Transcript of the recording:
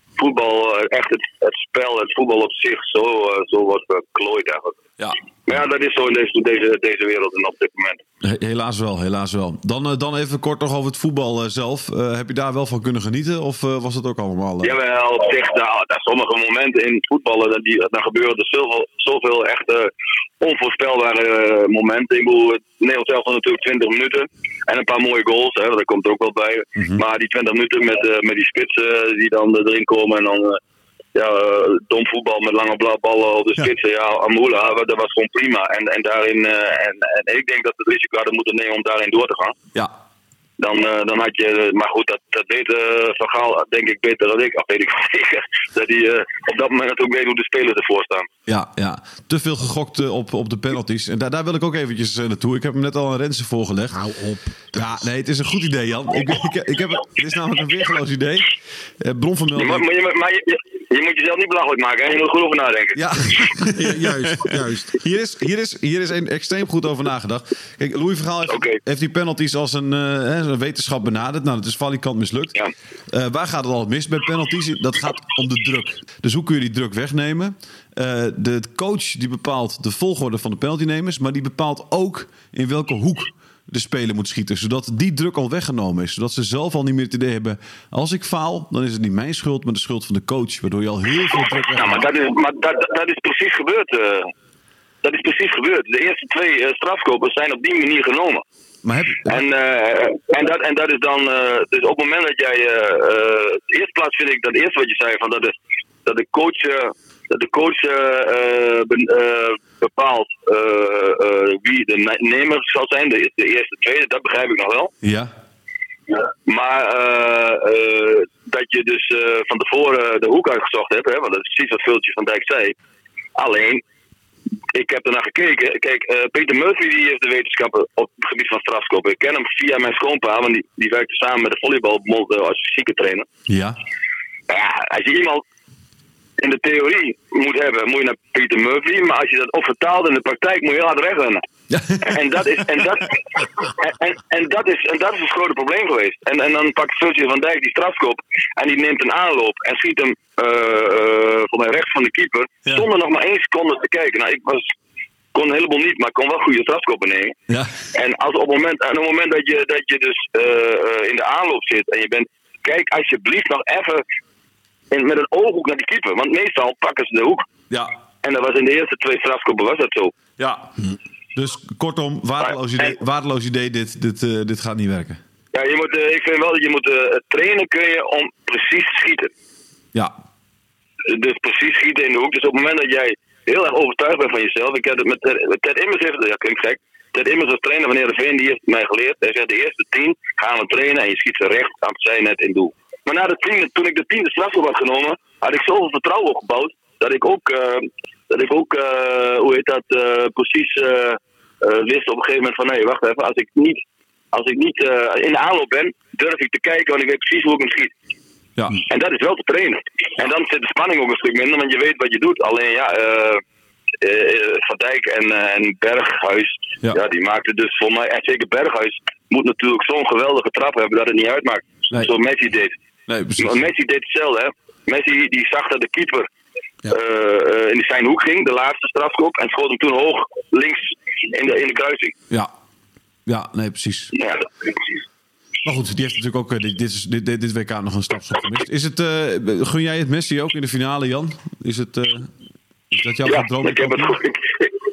voetbal, eh, echt het, het spel, het voetbal op zich, zo, eh, zo wordt verklooid eigenlijk. ja. Maar ja, dat is zo in deze, deze, deze wereld en op dit moment. He- Helaas wel, helaas wel. Dan, eh, dan even kort nog over het voetbal eh, zelf. Eh, heb je daar wel van kunnen genieten? Of eh, was dat ook allemaal... eh, Jawel, op zich, nou, daar sommige momenten in het voetballen, dat die, dan gebeuren er zoveel, zoveel echt eh, onvoorspelbare eh, momenten. Ik bedoel, het Nederlands zelf natuurlijk 20 minuten en een paar mooie goals, hè, dat komt er ook wel bij. Maar die 20 minuten met, eh, met die spitsen die dan erin komen en dan eh, ja, eh, dom voetbal met lange bla- ballen op de spitsen. Ja, Amula, dat was gewoon prima. En, en, daarin, eh, en, en ik denk dat ze het risico hadden moeten nemen om daarin door te gaan Ja, dan, eh, dan had je. Maar goed, dat, dat weet eh Van Gaal, denk ik, beter dan ik. Of weet ik wel zeker. Dat hij eh, op dat moment ook weet hoe de spelers ervoor staan. ja, ja. Te veel gegokt eh, op, op de penalties. En daar, daar wil ik ook eventjes eh, naartoe. Ik heb hem net al aan Rensen voorgelegd. Hou op. Ja, nee, het is een goed idee, Jan. Ik, ik, ik heb, het is namelijk een weergeloos idee. Eh, Je moet, bronvermelding. maar je, moet- maar je, je- je moet jezelf niet belachelijk maken, hè? je moet goed over nadenken. Ja, Ja, juist, juist. hier is, hier is, hier is een extreem goed over nagedacht. Kijk, Louis Vergaal heeft, Oké. heeft die penalties als een, eh, hè, een wetenschap benaderd. Nou, dat is valikant mislukt. Ja. Eh, waar gaat het altijd mis bij penalties? Dat gaat om de druk. Dus hoe kun je die druk wegnemen? Eh, de coach die bepaalt de volgorde van de penaltynemers, maar die bepaalt ook in welke hoek de speler moet schieten, zodat die druk al weggenomen is. Zodat ze zelf al niet meer het idee hebben... als ik faal, dan is het niet mijn schuld, maar de schuld van de coach... waardoor je al heel veel druk Nou, maar wegneemt. dat is, maar dat, dat- dat is precies gebeurd. eh. dat is precies gebeurd. De eerste twee eh, strafkopers zijn op die manier genomen. Maar heb, En, eh, en, dat, en dat is dan. eh, dus op het moment dat jij. eh eh, eerst plaats vind ik dat eerste wat je zei: van dat, de, dat de coach. eh, dat de coach eh, eh, be- eh, bepaalt eh, eh, wie de ne- nemer zal zijn, de, de eerste, tweede, dat begrijp ik nog wel. ja, Maar eh, eh, dat je dus eh, van tevoren de hoek uitgezocht hebt, hè, want dat is precies wat Vultje van Dijk zei. Alleen, ik heb ernaar gekeken. Kijk, eh, Peter Murphy die heeft de wetenschappen op het gebied van strafskoppen. Ik ken hem via mijn schoonpa, want die, die werkte samen met de volleybalbond eh, als fysieke trainer. ja, Ja, als je iemand in de theorie moet hebben, moet je naar Peter Murphy. Maar als je dat ook vertaalt in de praktijk, moet je heel hard wegrennen. En dat is, en dat, en, en, en dat is, en dat is het grote probleem geweest. En, en dan pakt Virgil van Dijk die strafkop en die neemt een aanloop en schiet hem eh, eh, voor mij rechts van de keeper. Ja. Zonder nog maar één seconde te kijken. Nou, ik was, kon een heleboel niet, maar kon wel goede strafkoppen nemen. ja, En als op het moment, aan het moment dat je, dat je dus eh, eh, in de aanloop zit en je bent, kijk alsjeblieft nog even in- met een ooghoek naar die keeper. Want meestal pakken ze de hoek. ja. En dat was in de eerste twee strafkoppen was dat zo. Ja. Dus kortom, waardeloos Maar- idee, waardeloos idee dit, dit, eh, dit gaat niet werken. Ja, je moet, eh, ik vind wel dat je moet eh, trainen kun je om precies te schieten. Ja. Dus precies schieten in de hoek. Dus op het moment dat jij heel erg overtuigd bent van jezelf. Ik heb het met Ted, Ted Immers heeft, ja klinkt gek. Ted Immers als trainer van Heerenveen, die heeft mij geleerd. Hij zegt de eerste tien gaan we trainen en je schiet ze recht aan het zijnet in doel. Maar na de tiende, toen ik de tiende strafschop had genomen, had ik zoveel vertrouwen opgebouwd dat ik ook, eh, dat ik ook eh, hoe heet dat, eh, precies eh, eh, wist op een gegeven moment van nee, wacht even, als ik niet, als ik niet eh, in de aanloop ben, durf ik te kijken, want ik weet precies hoe ik hem schiet. Ja. En dat is wel te trainen. En dan zit de spanning ook een stuk minder, want je weet wat je doet. Alleen ja, eh, eh, Van Dijk en, eh, en Berghuis, Ja. ja. die maakten dus voor mij, en zeker Berghuis, moet natuurlijk zo'n geweldige trap hebben dat het niet uitmaakt. Nee. Zoals Messi deed. Nee, Maar precies. Messi deed hetzelfde, hè. Messi die zag dat de keeper eh, eh, in zijn hoek ging, de laatste strafkop, en schoot hem toen hoog links in de, in de kruising. Nou Ja. Ja, nee, precies. Ja, dat precies. Maar goed, die heeft natuurlijk ook eh, dit, dit, is- dit, dit, dit WK nog een stapje gemist. Is het, eh, gun jij het Messi ook in de finale, Jan? Is, het, eh, is dat jouw Ja, droom? ik heb het goed. Ik, ik-